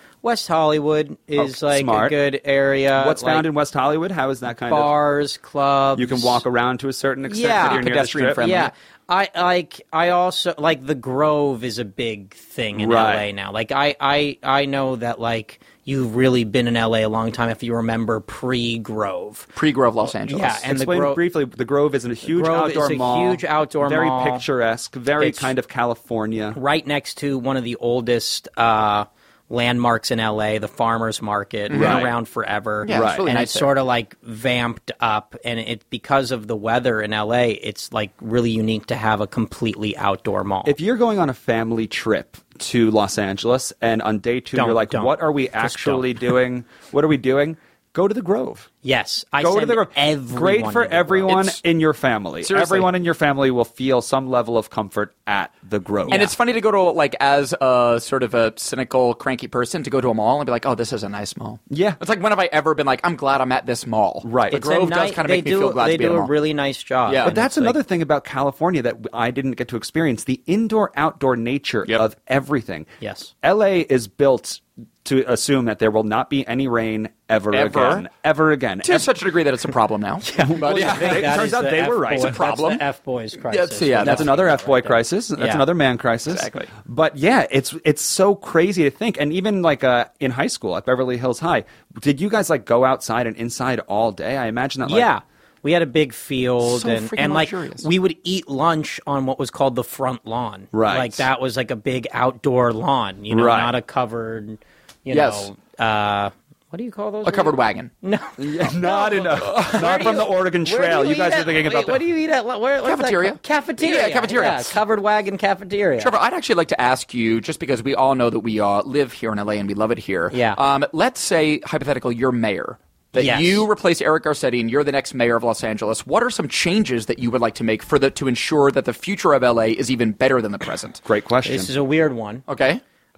West Hollywood is Okay, like Oh, smart. a good area. What's Uh, like found in West Hollywood? How is that kind bars, clubs? of? You can walk around to a certain extent. Yeah. if you're near the Pedestrian strip. friendly. Yeah, I like. I also like the Grove is a big thing in Right. LA now. Like I, I, I know that like you've really been in LA a long time if you remember pre Grove. Pre Grove, Los Angeles. Yeah, and the Explain Gro- briefly. The Grove is a huge Grove outdoor is a mall. huge outdoor very mall. picturesque, very It's- kind of California. Right next to one of the oldest uh, landmarks in LA, the farmers market, been Right. around forever. Yeah, it's Right. really and nice it's there. sort of like vamped up and it because of the weather in LA, it's like really unique to have a completely outdoor mall. If you're going on a family trip to Los Angeles and on day 2 Don't, you're like, don't. what are we Just actually doing? What are we doing? Go to the Grove. yes, I Go to send the Grove. everyone Great to for the Grove. everyone It's- in your family. Seriously. Everyone in your family will feel some level of comfort at the Grove. And it's funny to go to like as a sort of a cynical, cranky person to go to a mall and be like, "Oh, this is a nice mall." Yeah. it's like when have I ever been like, "I'm glad I'm at this mall." Right. The It's It's a Grove does nice- kind of they make me do- feel glad they to be do at a a mall. really nice job. Yeah. and But that's it's like- another thing about California that w- I didn't get to experience the indoor outdoor nature Yep. of everything. Yes. LA is built to assume that there will not be any rain ever, Ever. again. Ever again. to such a degree that it's a problem now. yeah. But yeah, It That turns is out the they F were right. boy- It's a that's problem. the F boys crisis. That's- yeah, that's that's another F boy right there. crisis. That's Yeah. another man crisis. Exactly. But yeah, it's it's so crazy to think. And even like uh, in high school at Beverly Hills High, did you guys like go outside and inside all day? I imagine that. Like, yeah. We had a big field So and, freaking and like luxurious. we would eat lunch on what was called the front lawn. Right. Like that was like a big outdoor lawn, you know, Right. not a covered you Yes. know uh what do you call those? a covered wagon. No. not enough. Not from the Oregon Trail. You guys are thinking about What do that. you eat at where, where's that Cafeteria. called? Cafeteria. Yeah, cafeteria. Yeah, covered wagon cafeteria. Trevor, I'd actually like to ask you, just because we all know that we uh, live here in LA and we love it here. Yeah. Um, let's say, hypothetical, you're mayor. That Yes. you replace Eric Garcetti and you're the next mayor of Los Angeles. What are some changes that you would like to make for the to ensure that the future of LA is even better than the present? Great question. This is a weird one. Okay.